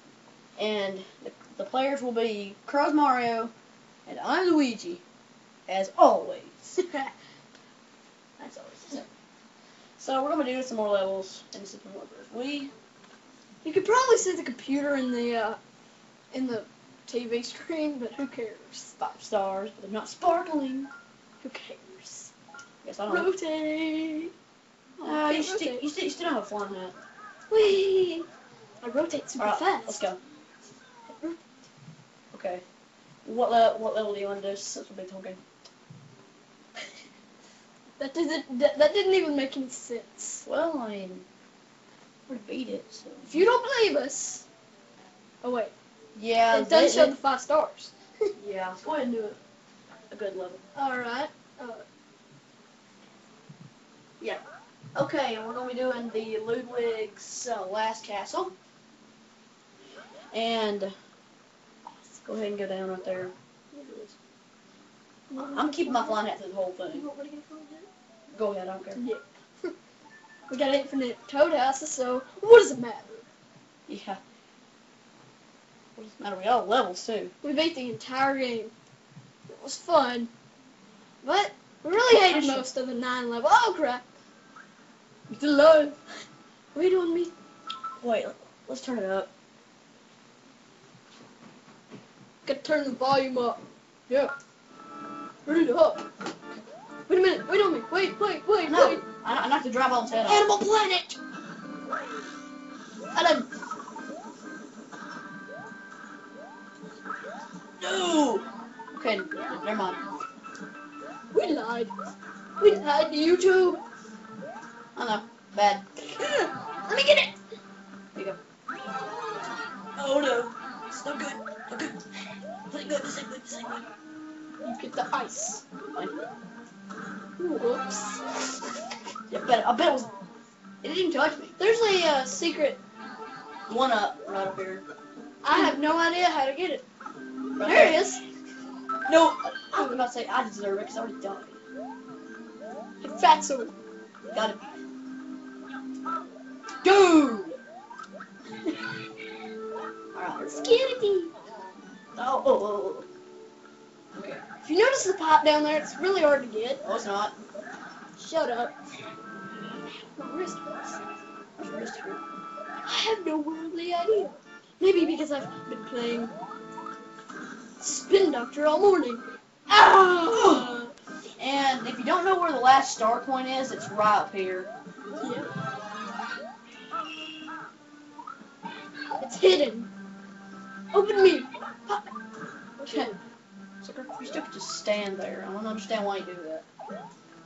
And the, the players will be Crow's Mario, and I'm Luigi, as always. That's always the same. So we're gonna do some more levels in Super Mario Bros. Wii. You could probably see the computer in the uh, in the TV screen, but who cares? Five stars, but they're not sparkling. Who cares? Yes, I don't. Rotate. Uh, you, Okay, still, you, still, you still don't have a flying hat. Whee! I rotate super Alright, fast. let's go. Okay. What le- what level do you want to do since we've been talking? That didn't that, that didn't even make any sense. Well, I mean, we beat it, so. If you don't believe us, oh wait, Yeah, it does show the five stars. Yeah, let's go ahead and do it. a good level. All right. Uh, yeah. Okay, and we're going to be doing the Ludwig's uh, Last Castle. And let's go ahead and go down right there. I'm keeping my flying hat through the whole thing. Go ahead, I don't care. Yeah. we got infinite toad houses, so what does it matter? Yeah. What does it matter? We got all levels too. We beat the entire game. It was fun. But we really hated Pressure. most of the nine level. Oh crap. It's alive. Wait on me. Wait, let's turn it up. Gotta turn the volume up. Yeah. Turn it up. Wait a minute. Wait on me. Wait, wait, wait, No, wait. I, I knocked the drive on head off. Animal Planet. Adam. No! Okay, never mind. We lied. We lied to YouTube. I know. Bad. Let me get it. There you go. Oh no. It's not good. Not good. This ain't good. This ain't good. This ain't good. You get the ice. Fine. Whoops. Yeah, bet, I bet it was. It didn't even touch me. There's a uh, secret. One up right up here. I have no idea how to get it. Right There it is. No, I was about to say I deserve it because I already done it. Fatso. Got it. Dude! Alright. Skitty. Oh, oh, oh, oh. Okay. If you notice the pot down there, it's really hard to get. Oh, it's not. Shut up. My wrist hurts. Where's your wrist here? I have no worldly idea. Maybe because I've been playing Spin Doctor all morning. Ah! And if you don't know where the last star point is, it's right up here. Yeah. It's hidden. Open me. Okay. Sucker, you still could just stand there. I don't understand why you do that.